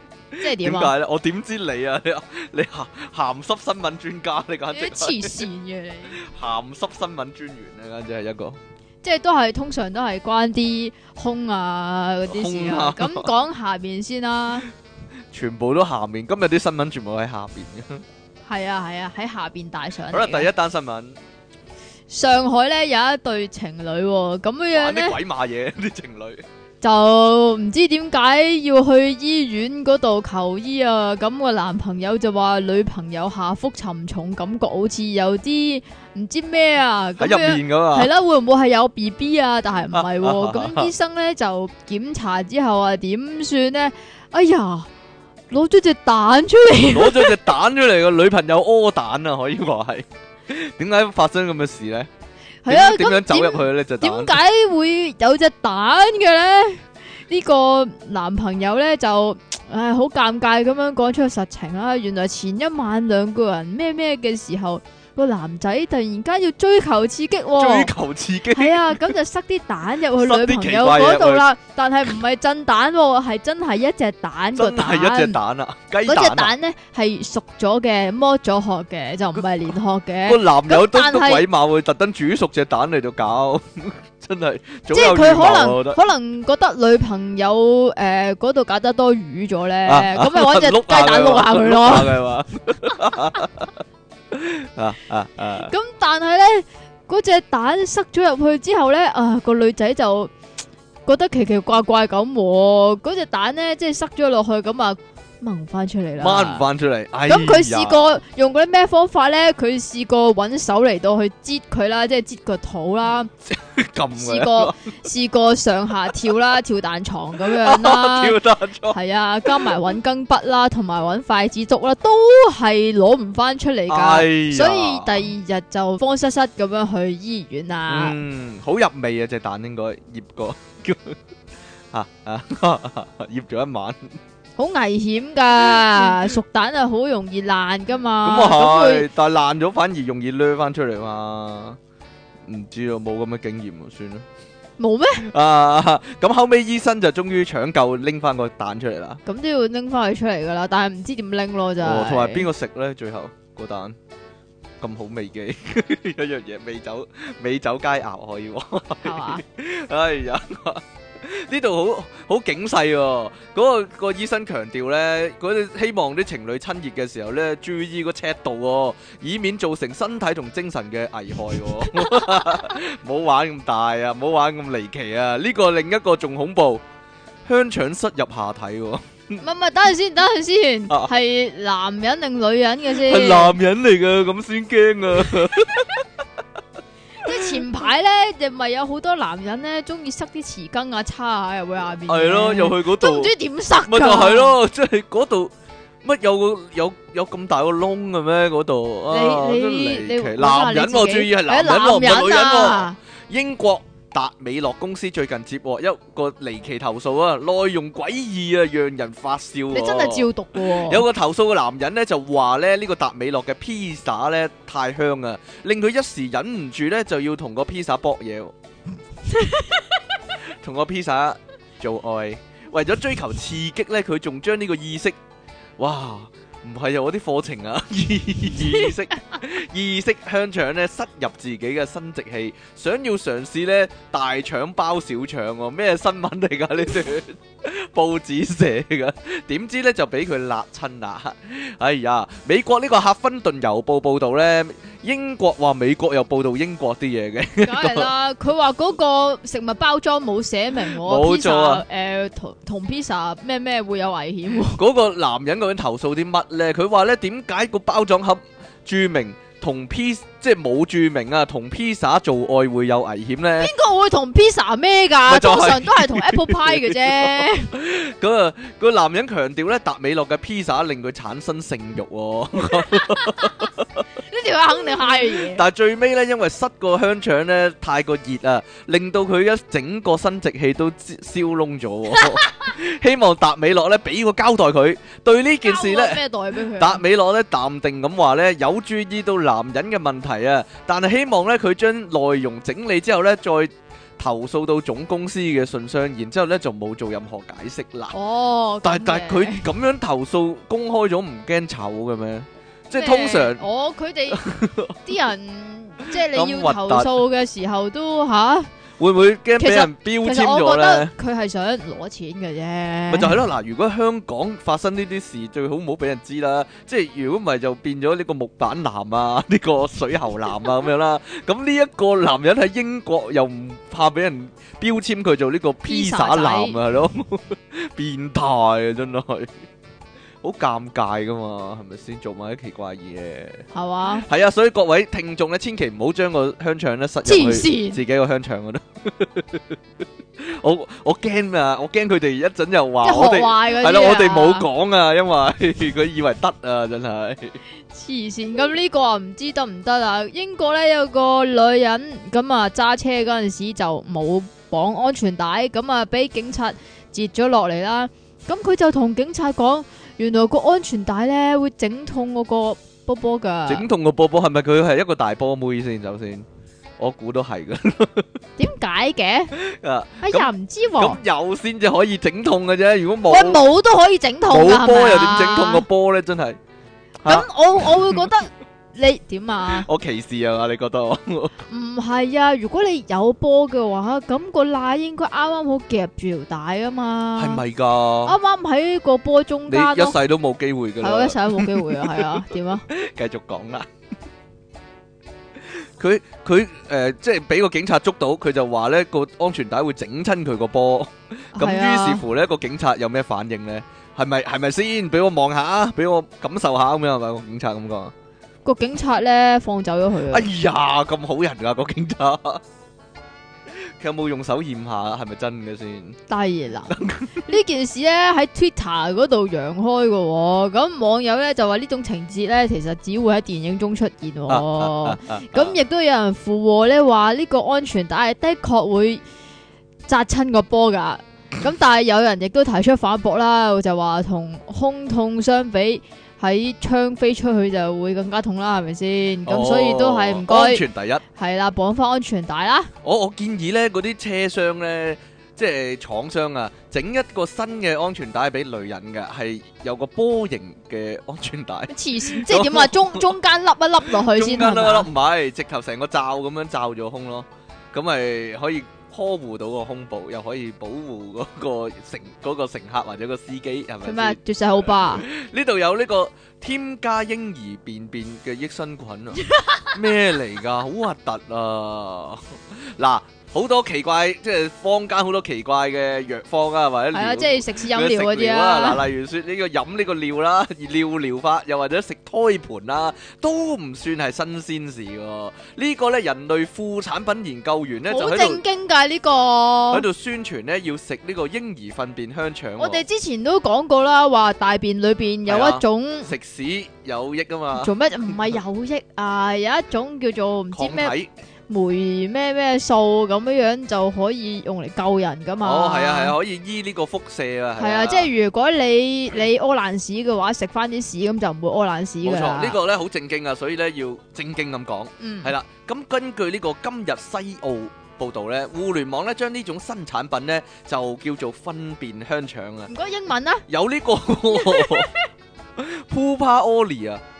即點係點啊？解咧？我點知你啊？ 你你鹹鹹濕新聞專家，你簡你都直黐係線嘅你，鹹濕新聞專員啊！簡直係一個即係都係通常都係關啲胸啊嗰啲事啊。胸啊咁講下面先啦，全部都下面。今日啲新聞全部喺下邊嘅。係啊係啊，喺下邊帶上嚟嘅。好啦，第一單新聞上海咧有一對情侶喎，咁樣樣玩咧啲。鬼馬嘢， 啲情侶就唔知點解要去醫院嗰度求醫啊！咁個男朋友就話女朋友下腹沉重，感覺好似有啲唔知咩啊咁喺入樣。面噶嘛係。啦，會唔會係有 B B 啊？但係唔係喎，啊咁醫生咧就檢查之 後啊，點算呢？哎呀，攞咗隻蛋出 嚟，攞咗隻蛋出嚟個女朋友屙蛋啊，可以話係。 點解發生咁嘅事咧？係啊，點點樣咁走入點去咧？隻蛋點解會有隻蛋嘅咧？呢、個男朋友咧就唉好尷尬咁樣講出實情啦。原來前一晚兩個人咩咩嘅時候，個男仔突然間要追求刺激、追喎。求刺激，係啊，咁就塞啲蛋入去塞女啲朋奇友怪嘢入嗰度啦，但係唔係震蛋、喎，係真係一隻蛋個真蛋。係一隻蛋啊！雞嗰隻蛋啊！蛋咧係熟咗嘅，剝咗殼嘅，就唔係連殼嘅。個男友都咁但都係鬼馬會特登煮熟隻蛋嚟到 搞，真係即早係有佢預謀可啊我覺能得可能覺得女朋友誒嗰度搞得多魚咗咧，啊 咁咪 揾隻雞碌下蛋佢碌下佢咯。咯， 係嘛？啊啊啊！ 咁但係咧，嗰隻蛋塞咗入去之後咧，啊個女仔就覺得奇奇怪怪咁喎，嗰隻蛋咧即係塞咗落去咁啊，掹唔翻出嚟啦。掹唔翻出嚟，哎呀咁佢試過用嗰啲咩方法咧？佢試過揾手嚟到去擠佢啦，即係擠個肚啦，撳試嘅， 過試過上下跳啦，跳彈床咁樣 啦。跳彈 咗，系啊，加埋揾羹筆啦，同埋揾筷子竹啦，都係攞唔翻出嚟哎噶。呀所以第二日就慌失失咁樣去醫院啊啦。嗯，好入味啊！隻蛋應該醃 過，叫啊 啊，醃咗一晚，好危險 噶，熟蛋啊好容易爛噶嘛。咁啊佢係，但係爛咗反而容易掠翻出嚟嘛。唔知啊，冇咁嘅經驗啊，算啦。冇咩？啊，咁後尾醫生就終於搶救拎翻個蛋出嚟啦。咁都要拎翻佢出嚟噶啦，但係唔知點拎咯就哦，係。同埋邊個食咧？最後個蛋咁好味嘅 一樣嘢，美酒美酒佳肴可以話。係嘛？ 哎呀，呢度好好警世喎、嗰、個個醫生強調咧，嗰啲希望啲情侶親熱嘅時候咧，注意個尺度喎、以免造成身體同精神嘅危害喎、 唔好玩咁大啊，唔好玩咁離奇啊！呢、個另一個仲恐怖，香腸塞入下體喎、唔係唔係，等陣先，等陣先，啊係男人定女人嘅先？係男人嚟㗎，咁先驚啊！即係前排咧，就咪有好多男人咧，中意塞啲匙羹啊、叉下入去下边。係咯，又去嗰都唔度，知點塞㗎。咪就係 咯，即係嗰度。乜有個有有咁大個窿嘅咩？嗰度啊，你真你你離奇揾下男你人自己我注意係男人係喎，唔係女人喎。啊，英國達美樂公司最近接獲一個離奇投訴啊，內容詭異啊，讓人發笑喎。你真係照讀嘅喎。有個投訴嘅男人呢，就話咧呢、個達美樂嘅披薩呢太香啊，令佢一時忍唔住呢，就要同個披薩搏嘢喎，同個披薩做愛。為咗追求刺激呢，佢仲將呢個意識，哇！唔係啊！我啲課程啊， 意識意識香腸呢塞入自己嘅生殖器，想要嘗試呢大腸包小腸喎、咩新聞嚟㗎呢 段報紙寫㗎。點知咧就俾佢辣親啦！ 哎呀，美國呢個《客芬頓郵報》報導咧，英國話美國又報導英國啲嘢嘅， 梗係啦，佢話嗰個食物包裝冇寫明冇喎，錯啊誒同同 pizza 咩咩會有危險喎，嗰個男人究竟投訴啲乜咧？佢話咧點解個包裝盒註明同 P 即係冇註明啊，同 pizza 做愛會有危險咧？邊個會同 pizza 咩㗎？咪就係通常都 係同 apple pie 嘅啫，咁啊，個男人強調咧，達美樂嘅 pizza 令佢產生性慾喎、呢條友肯定嗨嘢。但係最尾咧，因為塞個香腸咧太過熱啊，令到佢一整個生殖器都燒窿 咗喎。希望達美樂咧俾個交代佢對呢件事交個咧。咩袋俾佢啊？達美樂咧淡定咁話咧，有注意到男人嘅問題啊，但係希望咧佢將內容整理之後咧，再投訴到總公司嘅信箱，然之後咧就冇做任何解釋啦。哦，但咁但係嘅佢咁樣投訴公開咗，唔驚醜嘅咩？即係通常咩。哦，佢哋 啲人即係你咁核要突投訴嘅時候都吓，會唔會驚俾其實人標其籤實咗我覺咧得？佢係想攞錢嘅啫。咪就係咯，嗱，如果香港發生呢啲事，最好唔好俾人知啦。即係如果唔係就變咗呢個木板男啊，呢、個水喉男啊咁樣 啦。咁呢一個男人喺英國又唔怕俾人標籤佢做呢個披薩男啊，係咯， 變態啊真係，好尷尬噶嘛，係咪先做埋啲奇怪嘢？係嘛？係啊，所以各位聽眾咧，千祈唔好將個香腸咧塞入黐去線。自己個香腸嗰度。 我我驚啊！我驚佢哋一陣又話啊我即係哋學。壞嗰啲系啦，啊我哋冇講啊，因為佢以為得啊，真係黐線，咁呢個啊唔知得唔得啊？英國咧有個女人咁啊揸車嗰陣時就冇綁安全帶，咁啊俾警察截咗落嚟啦。咁佢就同警察講，原來個安全帶咧會整痛嗰個波波噶。整痛個波波係咪佢係一個大波妹先？首先，我估都係 噶。點解嘅？啊哎呀，唔知喎、咁有先至可以整痛嘅啫，如果喂，冇冇都可以整痛㗎冇波又係咪點啊整痛個波咧？真係咁我我會覺得你點啊？我歧視啊！你覺得我唔係啊，如果你有波嘅話，咁、個罅應該啱啱好夾住條帶啊嘛。係咪㗎？啱啱喺個波中你間一咯，世都冇機會㗎係我啦一世。都冇機會啊，係啊，點啊？繼續講啦。佢佢誒，即係俾個警察捉到，佢就話咧個安全帶會整親佢個波。 咁係於啊是乎咧，個警察有咩反應咧？係咪係咪先？俾我望下啊，俾我感受下咁樣係咪？個警察咁講。個警察咧放走咗佢哎啊，呀，咁好人噶個警察。 佢有冇用手驗下係咪真嘅先？低啦！呢件事咧喺 Twitter 嗰度揚開嘅喎，咁網友咧就話呢種情節咧其實只會喺電影中出現喎，咁亦都有人附和咧話呢個安全帶係的確會扎親個波㗎。咁但係有人亦都提出反駁啦，就話同胸痛相比，喺槍飛出去就會更加痛啦，係咪先？嗯咁所以都係唔哦該安，全第一。係啦，綁翻安全帶啦，我我建議咧，嗰啲車廂咧，即係廠商啊，整一個新嘅安全帶俾女人嘅，係有個波形嘅安全帶，黐線，即係點啊？中中間凹一凹落去中先間係啦，嘛唔係直頭成個罩咁樣罩咗胸咯，咁咪可以呵護到個胸部，又可以保護嗰個乘嗰個乘客或者個司機，係咪做先？咩？絕世好 啊吧？呢度有呢個添加嬰兒便便嘅益生菌 啊，咩嚟㗎？好核突啊！嗱，好多奇怪，即係坊間好多奇怪嘅藥方啊，或者係啊，料即係食肆飲或者料嗰食啲療啊，啊，嗱，例如說呢個飲呢個尿啦， 尿療法，又或者食胎盤啦，都唔算係新鮮事喎。呢個呢，人類副產品研究員呢，就好喺度正經㗎呢個。喺度宣傳呢，要食呢個嬰兒糞便香腸喎，我哋之前都講過啦，話大便裏邊有係啊一種食屎有益啊嘛，做咩唔係有益啊，有一種叫做唔知抗咩體。酶咩咩素咁樣樣就可以用嚟救人噶嘛。哦，係啊，係啊，可以醫呢個輻射啊，係啊，即係如果你你屙爛屎嘅話，食翻啲屎咁就唔會屙爛屎冇噶錯，啦。呢個咧好正經啊，所以咧要正經咁講，嗯係啦。咁根據呢個今日西澳報導咧，互聯網咧將呢種新產品咧就叫做糞便香腸 啊，唔該英文啦，有呢個 Pupa Oli 啊，